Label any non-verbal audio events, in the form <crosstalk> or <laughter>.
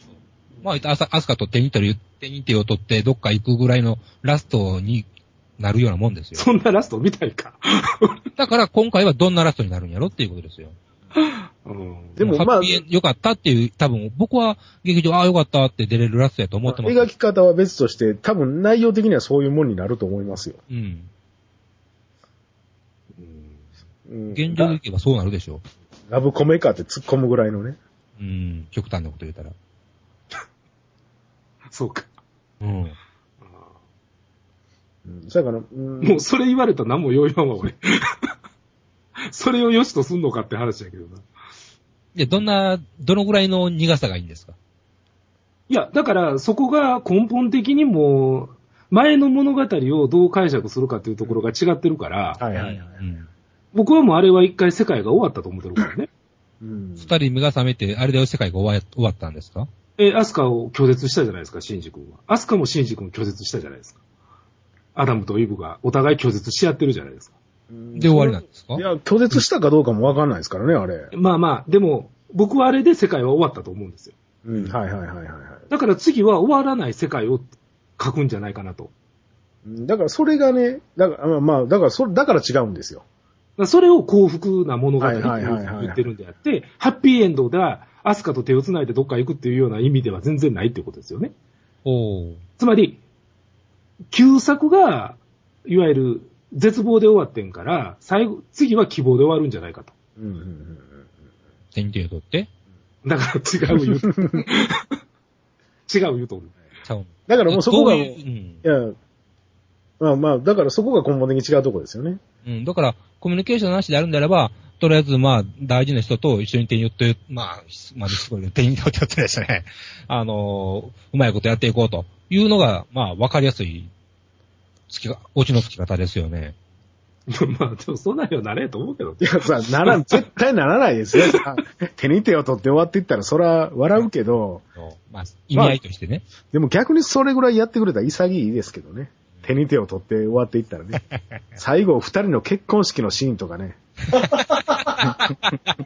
まあ、アスアスカと手に取り、手に手を取ってどっか行くぐらいのラストになるようなもんですよ。そんなラスト見たいか。だから今回はどんなラストになるんやろっていうことですよ。うん。でもハまあッピーエンド良かったっていう、多分僕は劇場、ああ良かったって出れるラストやと思ってます。描き方は別として、多分内容的にはそういうもんになると思いますよ。うん。うんうん現状でラいけばそうなるでしょラブコメかって突っ込むぐらいのね。う。うん、極端なこと言うたら。そうか。うん。うん、だから、うんもうそれ言われたら何も用意はんわ、俺。 <laughs> それを良しとすんのかって話だけどな。で、どんな、どのぐらいの苦さがいいんですかいや、だからそこが根本的にもう、前の物語をどう解釈するかっていうところが違ってるから、はいはいはい。うん。僕はもうあれは一回世界が終わったと思ってるからね。う二ん人目が覚めて、あれだよ世界が終わ終わったんですかえ、アスカを拒絶したじゃないですか、シンジ君は。アスカもシンジ君を拒絶したじゃないですか。アダムとイブがお互い拒絶し合ってるじゃないですか。で終わりなんですかいや、拒絶したかどうかもわかんないですからね、あれ。まあまあ、でも、僕はあれで世界は終わったと思うんですよ。うん、はいはいはいはいはい。だから次は終わらない世界を書くんじゃないかなと。うんだからそれがね、だから、まあまあ、だからそれ、だから違うんですよ。だからそれを幸福な物語ってはいはいはいはい言ってるんであって、ハッピーエンドだ、アスカと手を繋いでどっか行くっていうような意味では全然ないってことですよね。おー。つまり、旧作が、いわゆる絶望で終わってんから、最後、次は希望で終わるんじゃないかと。うんうんうん手に手を取ってだから違う言うと。 <laughs> 違う言うとる。ちゃうの。だからもうそこが、どういいうや、まあまあ、だからそこが根本的に違うとこですよね。うん。うん。だから、コミュニケーションなしであるんであれば、とりあえず、まあ、大事な人と一緒に手に寄って、まあ、すまあ、すごいね、手に取ってやってですね。 <laughs> あのー、うまいことやっていこうというのが、まあ、わかりやすい、つきが、落ちのつき方ですよね。まあ、でもそんなにはなれんと思うけどい。やさ、な <laughs> ら、絶対ならない <laughs> ですよ。さ手に手を取って終わっていったら、そら笑うけど、まあ、意味合いとしてね。でも逆にそれぐらいやってくれたら潔いですけどね。手に手を取って終わっていったらね。最後、二人の結婚式のシーンとか <laughs> ね。